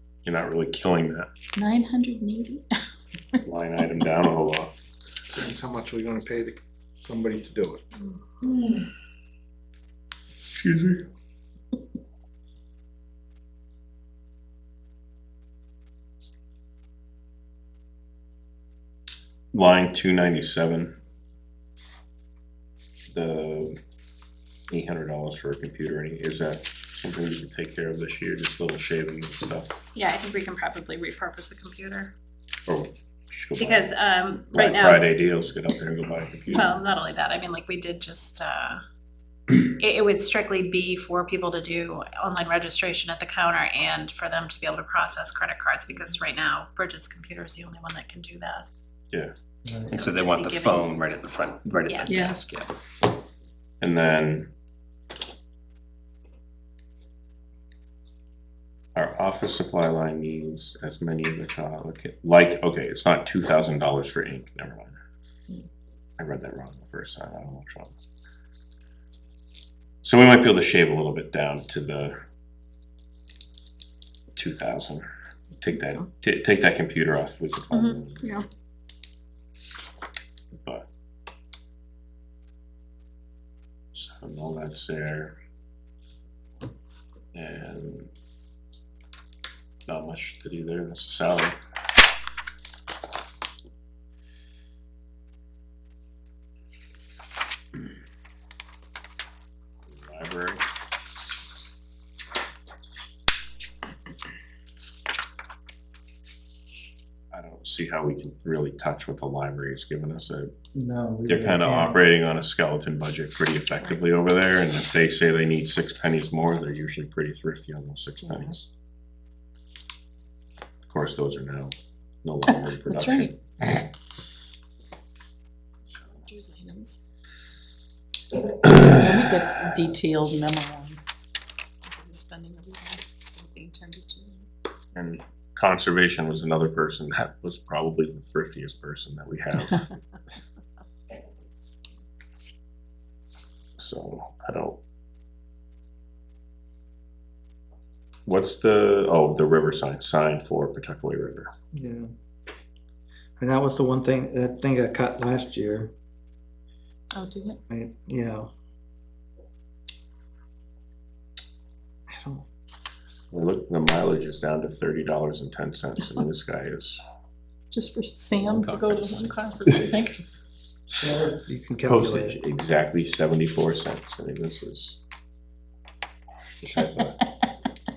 you're not really killing that Nine hundred and eighty? line item down a whole lot. depends how much we're gonna pay the, somebody to do it. Excuse me? Line two ninety-seven. The eight hundred dollars for a computer, any- is that something we can take care of this year, just little shaving and stuff? Yeah, I think we can probably repurpose a computer, Or just go buy because, um, right Black now, Friday deals, get out there and go buy a computer. well, not only that, I mean, like, we did just, uh, it, it would strictly be for people to do online registration at the counter and for them to be able to process credit cards, because right now, Bridget's computer is the only one that can do that. And so they just want be the giving- phone right at the front, right at the Yeah. Yeah. desk, yeah. And then our office supply line needs as many of the, co- like- like, okay, it's not two thousand dollars for ink, never mind. I read that wrong the first time, I don't know what's wrong. So we might be able to shave a little bit down to the two thousand, take that, ta- take that computer off, we could find it. yeah. But. So all that's there. And not much to do there, that's a salary. Library. I don't see how we can really touch what the library has given us, I No. they're kind of operating on a skeleton budget pretty effectively over there, and if they say they need six pennies more, they're usually pretty thrifty on those six pennies. Of course, those are now no longer in That's production. Choose items. Let me get detailed memo on the spending that we had, being turned into. And conservation was another person that was probably the thriftiest person that we have. So, I don't. What's the, oh, the river sign, sign for Pawtuckaway River. Yeah. And that was the one thing, that thing got cut last year, Oh, do it? I, yeah. I don't, We look, the mileage is down to thirty dollars and ten cents, I mean, this guy is Just for Sam to go to Conference. one conference, I think. you can postage calculate. exactly seventy-four cents, I mean, this is. the type of-